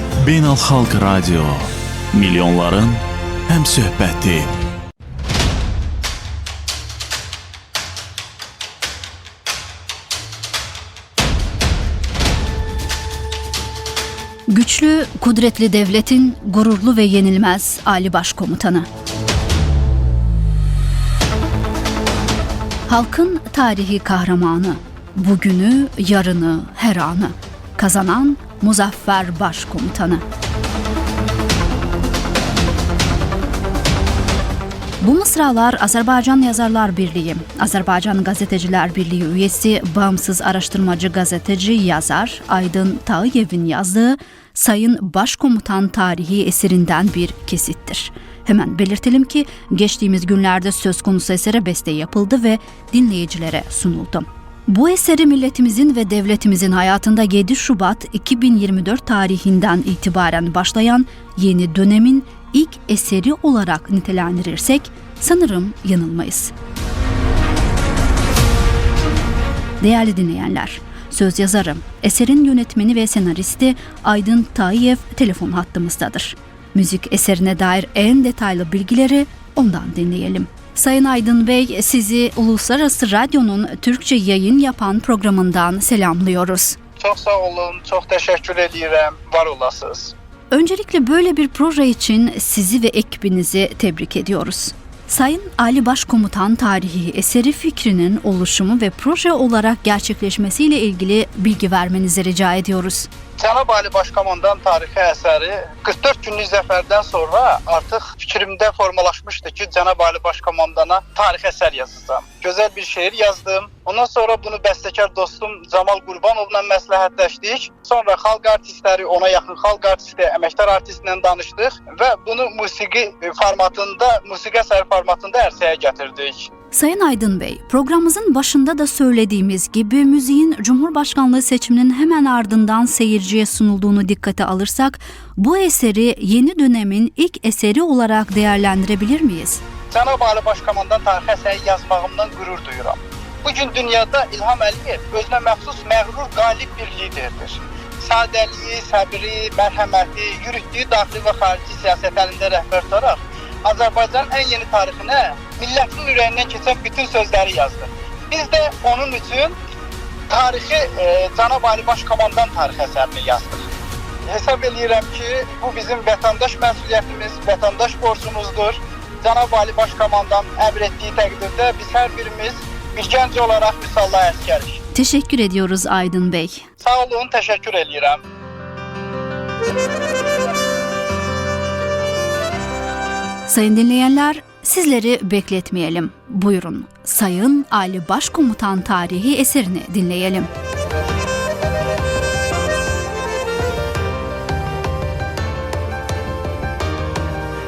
Beynəlxalq Radio. Milyonların həm söhbəti. Güçlü, kudretli devletin gururlu ve yenilmez Ali Başkomutanı. Halkın tarihi kahramanı, bugünü, yarını, her anı. Kazanan Muzaffer Başkomutanı. Bu mısralar Azerbaycan Yazarlar Birliği, Azerbaycan Gazeteciler Birliği üyesi, bağımsız araştırmacı gazeteci yazar Aydın Tağıyev'in yazdığı Sayın Başkomutan tarihi eserinden bir kesittir. Hemen belirtelim ki geçtiğimiz günlerde söz konusu esere beste yapıldı ve dinleyicilere sunuldu. Bu eseri milletimizin ve devletimizin hayatında 7 Şubat 2024 tarihinden itibaren başlayan yeni dönemin ilk eseri olarak nitelendirirsek sanırım yanılmayız. Değerli dinleyenler, söz yazarım, eserin yönetmeni ve senaristi Aydın Tayiyev telefon hattımızdadır. Müzik eserine dair en detaylı bilgileri ondan dinleyelim. Sayın Aydın Bey, sizi Uluslararası Radyo'nun Türkçe yayın yapan programından selamlıyoruz. Çox sağ olun, çox təşəkkür edirəm. Var olasınız. Öncelikle böyle bir proje için sizi ve ekibinizi tebrik ediyoruz. Sayın Ali Başkomutan tarihi eseri fikrinin oluşumu ve proje olarak gerçekleşmesiyle ilgili bilgi vermenizi rica ediyoruz. Cənab Ali Başkomandan tarixi əsəri 44 günlük zəfərdən sonra artıq fikrimdə formalaşmışdı ki, Cənab Ali Başkomandana tarixi əsər yazacağam. Gözəl bir şeir yazdım. Ondan sonra bunu bəstəkar dostum Camal Qurbanovla məsləhətləşdik. Sonra xalq artistləri, ona yaxın xalq artisti, əməkdar artistlə danışdıq və bunu musiqi formatında, musiqi əsəri formatında ərsəyə gətirdik. Sayın Aydın Bey, programımızın başında da söylediğimiz gibi müziğin Cumhurbaşkanlığı seçiminin hemen ardından seyirciye sunulduğunu dikkate alırsak, bu eseri yeni dönemin ilk eseri olarak değerlendirebilir miyiz? Cənab Ali Başkomandan tarixi əsəri yazmağımdan qürur duyuram. Bugün dünyada İlham Əliyev özünə məxsus məğrur qalib bir liderdir. Sadəliyi, səbri, mərhəməti, yürütdüyü daxili və xarici siyasət əlində rəhbər tutaraq Azərbaycanın ən yeni tarixinə millətin ürəyindən keçən bütün sözləri yazdı. Biz də onun üçün tarixi e, Cənab Ali Başkomandan tarix əsərini yazdıq. Hesab eləyirəm ki, bu bizim vətəndaş məsuliyyətimiz, vətəndaş borcumuzdur. Cənab Ali Başkomandan əmr etdiyi təqdirdə biz hər birimiz bir gənc olaraq misallı əskərik. Teşekkür ediyoruz Aydın Bey. Sağ olun, təşəkkür eləyirəm. Sayın dinleyenler, sizleri bekletmeyelim. Buyurun, Sayın Ali Başkomutan tarihi eserini dinleyelim.